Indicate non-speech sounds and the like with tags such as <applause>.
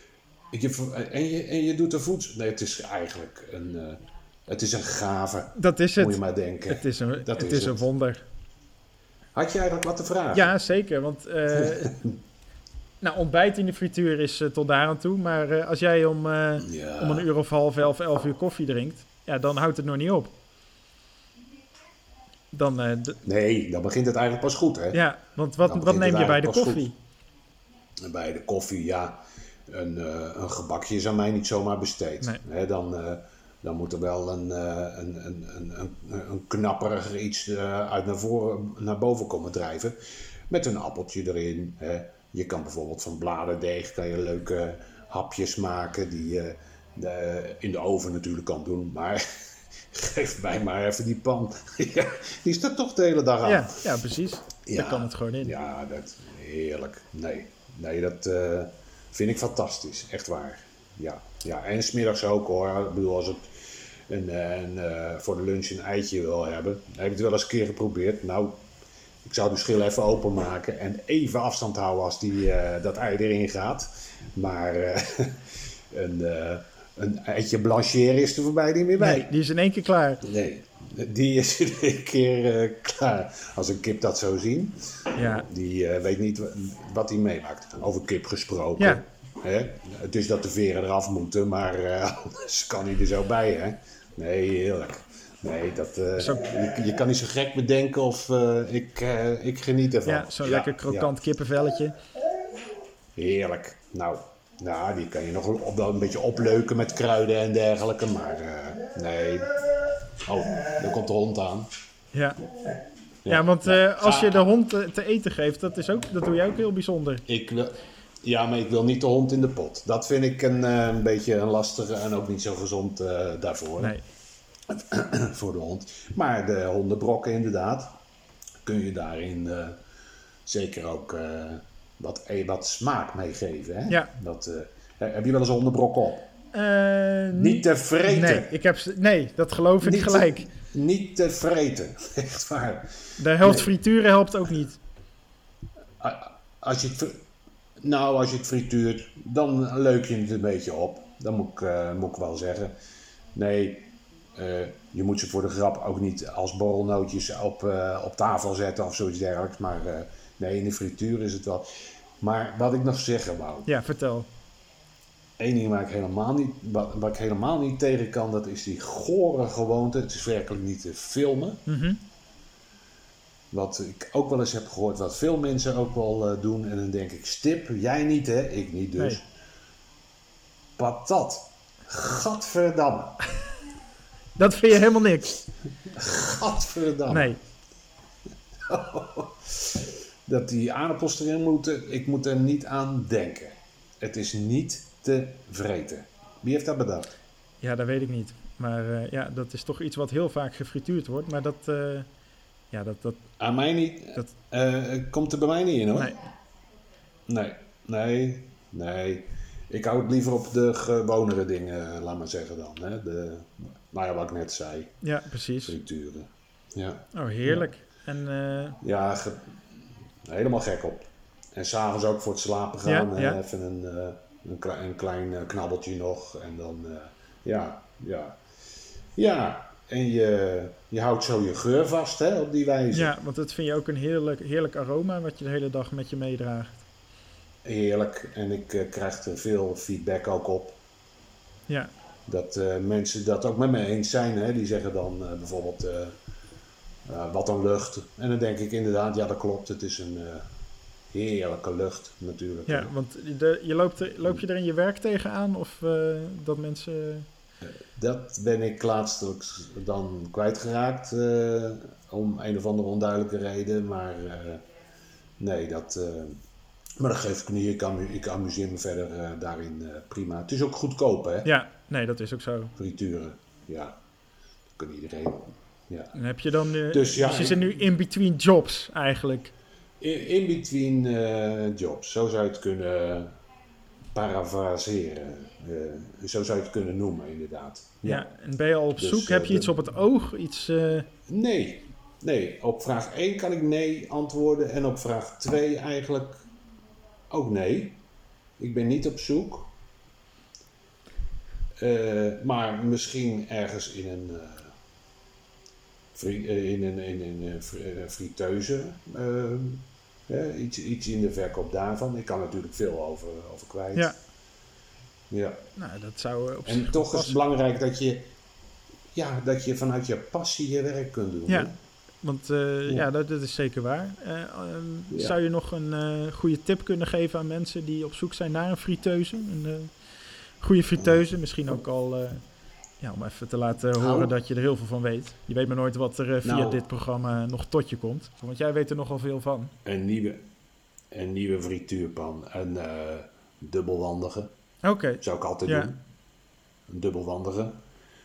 Je, ver- en, je, en je doet er voedsel. Nee, het is eigenlijk een, eh, het is een gave, Dat is moet je het. maar denken. Het is een, Dat het is is een het. wonder. Had je eigenlijk wat te vragen? Ja, zeker. Want eh, <laughs> nou, ontbijt in de frituur is eh, tot daar aan toe. Maar eh, als jij om, eh, Ja. om een uur of half elf, elf uur koffie drinkt, ja, dan houdt het nog niet op. Dan, eh, d- Nee, dan begint het eigenlijk pas goed, hè? ja, want wat, Dan wat begint neem het je bij de eigenlijk pas koffie? En Bij de koffie, ja, een, eh, een gebakje is aan mij niet zomaar besteed. Nee. Hè, dan, eh, dan moet er wel een, eh, een, een, een, een, een knapperiger iets eh, uit naar, voren, naar boven komen drijven. Met een appeltje erin. Hè. Je kan bijvoorbeeld van bladerdeeg kan je leuke hapjes maken die je eh, in de oven natuurlijk kan doen. Maar <laughs> geef mij maar even die pan. <laughs> Ja, die staat toch de hele dag aan. Ja, ja, precies. Ja. Daar kan het gewoon in. Ja, dat heerlijk. Nee, nee dat eh, vind ik fantastisch. Echt waar. Ja, ja. en smiddags ook hoor. Ik bedoel, als het een, eh, een, eh, voor de lunch een eitje wil hebben. Heb ik het wel eens een keer geprobeerd. Nou, ik zou de schil even openmaken en even afstand houden als die, eh, dat ei erin gaat. Maar eh, <laughs> een, eh, een eitje blancheren is er voorbij niet meer bij. Nee, die is in één keer klaar. Nee, die is <laughs> in één keer eh, klaar. Als een kip dat zou zien, Ja, die eh, weet niet wa- wat hij meemaakt. Over kip gesproken. Ja. Hè? Het is dat de veren eraf moeten, maar eh, <laughs> anders kan hij er zo bij, hè? Nee, heerlijk. Nee, dat, eh, Zo- je, je kan niet zo gek bedenken of eh, ik, eh, ik geniet ervan. ja zo'n lekker krokant kippenvelletje. ja, heerlijk. Nou, nou, die kan je nog op, wel een beetje opleuken met kruiden en dergelijke, maar eh, nee. Oh, daar komt de hond aan. Ja, ja want eh, als je de hond eh, te eten geeft, dat, is ook, dat doe jij ook heel bijzonder. Ik wil, ja, maar ik wil niet de hond in de pot. Dat vind ik een, eh, een beetje een lastige en ook niet zo gezond eh, daarvoor. Nee, <laughs> Voor de hond. Maar de hondenbrokken inderdaad. Kun je daarin eh, zeker ook eh, wat, eh, wat smaak meegeven. Hè? Ja. Dat, eh, heb je wel eens hondenbrokken op? Eh, Niet te vreten. Nee, ik heb, ze- nee, dat geloof ik Niet- gelijk. Niet te vreten. <laughs> Echt waar. De helft frituren helpt ook niet. A- Als je het, fri- nou, als je het frituurt, dan leuk je het een beetje op. Dat moet ik, eh, moet ik wel zeggen. Nee, eh, je moet ze voor de grap ook niet als borrelnootjes op, eh, op tafel zetten of zoiets dergelijks. Maar eh, nee, in de frituur is het wel. Maar wat ik nog zeggen wou, Ja, vertel. één ding waar ik helemaal niet, wat, waar ik helemaal niet tegen kan, dat is die gore gewoonte. Het is werkelijk niet te filmen. Mhm. Wat ik ook wel eens heb gehoord, wat veel mensen ook wel eh, doen. En dan denk ik, stip, jij niet hè, ik niet dus. Nee. Patat. Gadverdamme. Dat vind je helemaal niks. Gadverdamme. Nee, Dat die aardappels erin moeten, ik moet er niet aan denken. Het is niet te vreten. Wie heeft dat bedacht? ja, dat weet ik niet. Maar eh, ja, dat is toch iets wat heel vaak gefrituurd wordt. Maar dat, eh, ja, dat, dat, Aan mij niet. Dat- Eh, komt er bij mij niet in hoor. nee. Nee, nee, nee. Ik hou het liever op de gewonere dingen, eh, laat maar zeggen dan. Hè? De, nou ja, wat ik net zei, Ja, precies. frituren. Ja, Oh, heerlijk. En eh, ja ge- helemaal gek op. En s'avonds ook voor het slapen gaan. Ja, hè, ja. Even een, eh, een, kle- een klein eh, knabbeltje nog. En dan, eh, ja, ja. Ja, en je, je houdt zo je geur vast hè, op die wijze. ja, want dat vind je ook een heerlijk, heerlijk aroma wat je de hele dag met je meedraagt. Heerlijk. En ik eh, krijg er veel feedback ook op. Ja, Dat eh, mensen dat ook met me eens zijn. Hè? Die zeggen dan eh, bijvoorbeeld eh, eh, wat een lucht. En dan denk ik inderdaad, ja dat klopt. Het is een eh, heerlijke lucht natuurlijk. ja want de, je loopt er, loop je er in je werk tegenaan? Of eh, dat mensen... Dat ben ik laatst ook dan kwijtgeraakt. eh, om een of andere onduidelijke reden. Maar eh, nee, dat... eh, maar dat geef ik niet. Ik, amu- ik amuseer me verder eh, daarin eh, prima. Het is ook goedkoop hè, Ja, nee, dat is ook zo. frituren. Ja, dat kan iedereen. Ja. En heb je dan... eh, Dus dus, ja, je zit nu in between jobs eigenlijk. In, in between eh, jobs, zo zou je het kunnen parafraseren. Eh, zo zou je het kunnen noemen, inderdaad. Ja. en ben je al op Dus, zoek? eh, Heb je de- iets op het oog? Iets, eh, Nee, nee. Op vraag 1 kan ik nee antwoorden en op vraag 2 eigenlijk Ook nee. Ik ben niet op zoek. Eh, maar misschien ergens in een, eh, fri- eh, in een, in een eh, fri- eh, friteuze. eh, hè, iets, iets in de verkoop daarvan. Ik kan natuurlijk veel over, over kwijt. Ja. ja. Nou, dat zou eh, op zich En toch is passen. het belangrijk dat je, ja, dat je vanuit je passie je werk kunt doen. Ja. hè? Want eh, Ja. ja, dat, dat is zeker waar. Eh, ehm, Ja. Zou je nog een eh, goede tip kunnen geven aan mensen die op zoek zijn naar een friteuze? Een eh, goede friteuze, misschien ook al eh, ja, om even te laten Nou. horen dat je er heel veel van weet. Je weet maar nooit wat er eh, via Nou. dit programma nog tot je komt. Want jij weet er nogal veel van. Een, nieuwe, een nieuwe frituurpan. Een eh, dubbelwandige. Oké, Zou ik altijd Ja. doen. Een dubbelwandige.